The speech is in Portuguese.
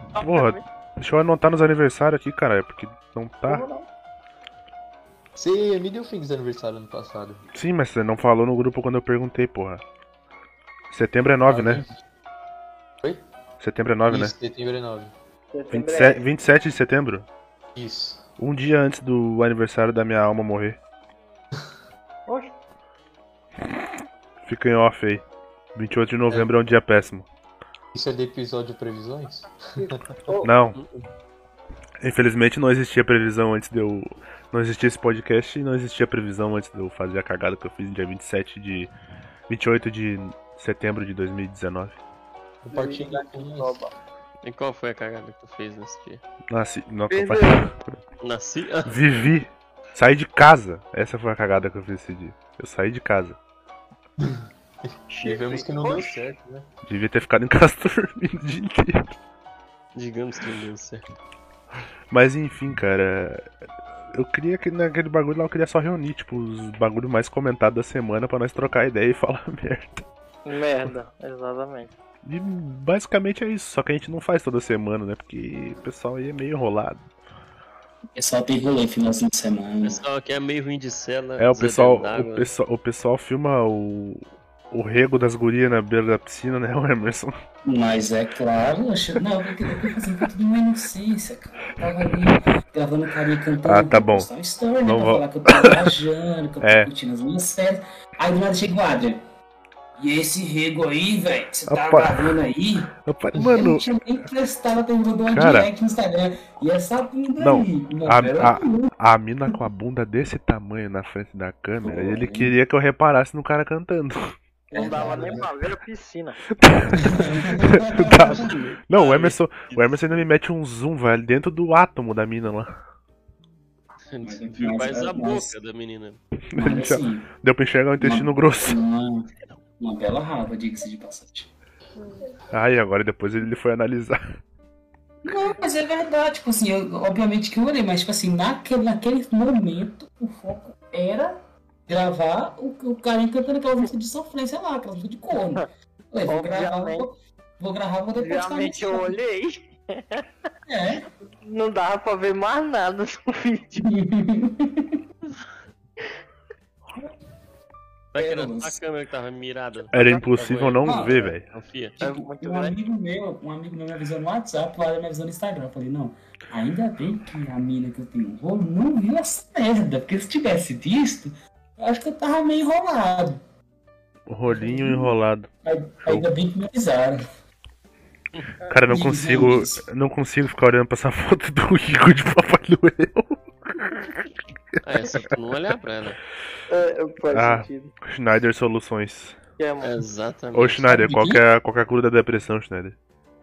Porra. Deixa eu anotar nos aniversários aqui, caralho, porque não tá. Você é me deu feliz aniversário ano passado. Sim, mas você não falou no grupo quando eu perguntei, porra. Setembro é 9, né? Oi? Setembro é 9, né? Isso, setembro é 9. Setembro é- 27, 27 de setembro? Isso. Um dia antes do aniversário da minha alma morrer. Oxe, Fica em off aí. 28 de novembro é um dia péssimo. Isso é do episódio Previsões? Não. Infelizmente não existia previsão antes de eu. Não existia esse podcast e não existia previsão antes de eu fazer a cagada que eu fiz no dia 27 de. 28 de setembro de 2019. Compartilha com nós. Oba. E qual foi a cagada que tu fez nesse dia? Nasci. Não, Perdeu. Nasci... Ah, Vivi. Saí de casa. Essa foi a cagada que eu fiz esse dia. Eu saí de casa. Tivemos que não deu certo, né? Devia ter ficado em casa dormindo o dia inteiro. digamos que não deu certo. Mas enfim, cara. Eu queria que naquele bagulho lá eu queria só reunir, tipo, os bagulho mais comentado da semana pra nós trocar ideia e falar merda. Merda, exatamente. E basicamente é isso, só que a gente não faz toda semana, né? Porque o pessoal aí é meio enrolado. O pessoal tem É rolê finalzinho de semana. O pessoal aqui é meio ruim de cela. É, o Zé pessoal, Dentro d'Água. o pessoal, o pessoal filma o, O rego das gurias na beira da piscina, né, o Emerson? Mas é claro, oxe, não, porque depois assim, foi tudo uma inocência, cara. Tava ali gravando carinha cantando. Ah, tá bom. postar um story, né, Não pra vou- falar que eu tô viajando, que eu tô É. curtindo as minhas férias. Aí do nada chega o Adrian. E esse rego aí, velho, que você tá Opa. gravando aí? Opa, Eu não Mano, tinha nem prestado atenção do Cara. um direct no Instagram. E é essa bunda Não, aí, mano, a- era a- muito a mina com a bunda desse tamanho na frente da câmera, ele Pô. queria que eu reparasse no cara cantando. Não dava verdade. nem pra ver a piscina. Não, o Emerson, o Emerson ainda me mete um zoom, velho, dentro do átomo da mina lá. Viu Mas- é mais a mas- boca da menina. Mas assim, Deu pra enxergar o intestino grosso. uma, uma bela raiva, diga-se de passagem. Ai, agora depois ele foi analisar. Não, mas é verdade, tipo assim, eu- obviamente que eu olhei, mas tipo assim, naquele, naquele momento o foco era gravar o, o cara cantando aquela música de sofrência lá, aquela música de corno. Ué, vou gravar, vou, vou gravar, vou depositar no Obviamente eu Instagram. olhei, É. não dava pra ver mais nada no vídeo. Vai que era Pérolas. a câmera que tava mirada. Era impossível não Ah. ver, velho. Confia. É muito um grande. amigo meu, um amigo meu me avisou no WhatsApp, o Adam me avisou no Instagram. Eu falei, não, ainda bem que a mina que eu tenho um rolo não viu essa merda, porque se tivesse visto, eu acho que eu tava meio enrolado. Rolinho enrolado. Aí- Ainda bem que me avisaram. Cara, não consigo, não consigo ficar olhando pra essa foto do Igor de Papai Noel. Ah, é só tu não olhar pra ela. É, é, faz Ah. sentido. Schneider Soluções. É, mano. Exatamente. Ô Schneider, qual que é, qual que é a cura da depressão, Schneider?